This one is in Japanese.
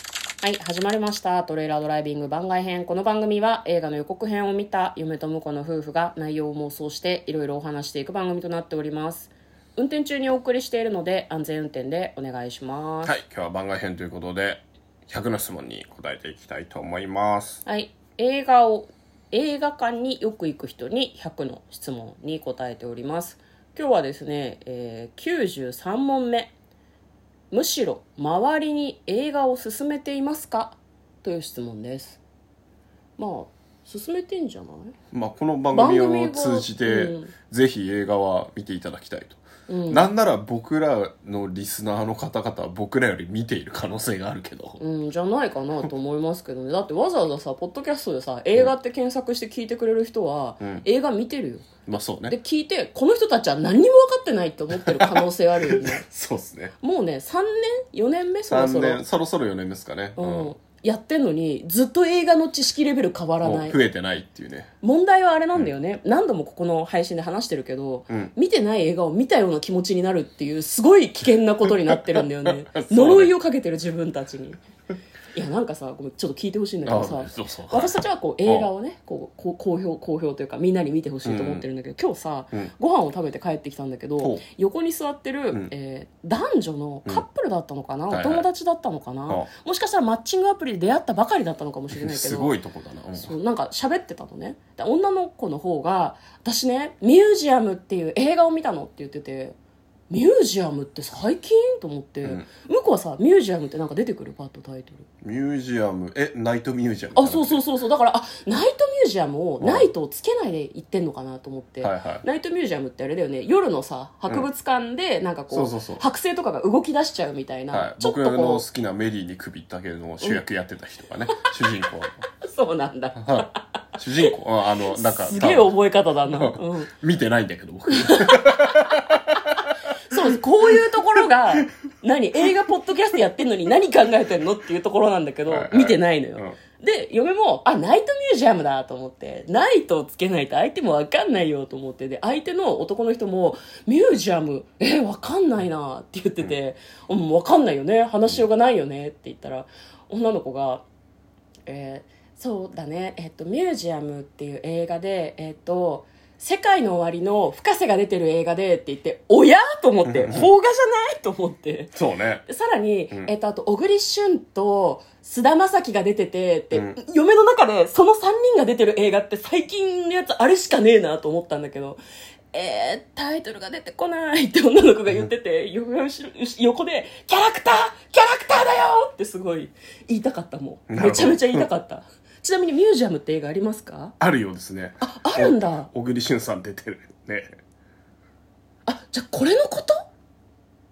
はい、始まりました。トレーラードライビング番外編。この番組は映画の予告編を見た嫁と婿の夫婦が内容を妄想していろいろお話していく番組となっております。運転中にお送りしているので安全運転でお願いします。。はいい今日は番外編ということで100の質問に答えていきたいと思いますはい、映画を、映画館によく行く人に100の質問に答えております。今日はですね、えー93問目。むしろ周りに映画を勧めていますかという質問ですまあ勧めてんじゃないまあこの番組番組をを通じて、うんぜひ映画は見ていただきたいと、うなんなら僕らのリスナーの方々は僕らより見ている可能性があるけど、うんじゃないかなと思いますけどねだってわざわざさポッドキャストでさ映画って検索して聞いてくれる人は、ん映画見てるよまあそうねで聞いてこの人たちは何にも分かってないって思ってる可能性あるよねそうですねもうね3年4年目そろそ3ろ年そろそろ4年ですかね、うん、やってんのにずっと映画の知識レベル変わらもなうい増えてないっていうね問題はあれなんだよね、何度もここの配信で話してるけど、うん見てない映画を見たような気持ちになるっていうすごい危険なことになってるんだよね そうね呪いをかけてる自分たちにいやなんかさごめんちょっと聞いてほしいんだけどさそうそう私たちはこう映画をねこうこう好評好評というかみんなに見てほしいと思ってるんだけど、今日さ、うんご飯を食べて帰ってきたんだけど、ほう横に座ってる、うんえー男女のカップルだったのかな、んはおいはい友達だったのかな、あもしかしたらマッチングアプリで出会ったばかりだったのかもしれないけど すごいとこだな、うんそうなんか喋ってたのねで女の子の方が「私ねミュージアムっていう映画を見たの」って言ってて「ミュージアムって最近?」と思って、うん向こうはさ「ミュージアム」ってなんか出てくるパッとタイトルミュージアムえナイトミュージアムあそうそううそうそうだからあナイトミュージアムをうんナイトをつけないで行ってんのかなと思って、はいはいナイトミュージアムってあれだよね夜のさ博物館でなんかこう,、そうそうそう剥製とかが動き出しちゃうみたいな、はい、ちょっ僕とのこ好きなメリーに首ったけの主役やってた人がね、主人公うそうなんだの、はい、主人公ああのなんかすげえ多分覚え方だな、うんうん見てないんだけど 僕そうです。こういうところが、何映画ポッドキャストやってんのに何考えてんのっていうところなんだけどはいは、い見てないのよ。うんで、嫁も、あ、ナイトミュージアムだと思って、ナイトをつけないと相手もわかんないよと思って、で、相手の男の人も、ミュージアム、え、わかんないなって言ってて、うん、わかんないよね。話しようがないよねって言ったら、女の子が、えーそうだね、えっと、ミュージアムっていう映画で、えっと、世界の終わりの深瀬が出てる映画でって言って、おやと思って、邦画じゃないと思って。そうねさらに、んえっと、あと、小栗旬と菅田将暉が出ててって、うん嫁の中でその3人が出てる映画って最近のやつあれしかねえなと思ったんだけど、えー、タイトルが出てこないって女の子が言ってて、嫁の後ろ横で、キャラクターキャラクターだよってすごい言いたかったもん。なるほどめちゃめちゃ言いたかった。ちなみにミュージアムって映画ありますかあるようですねあ、あるんだ。小栗旬さん出てるねあ、じゃあこれのこと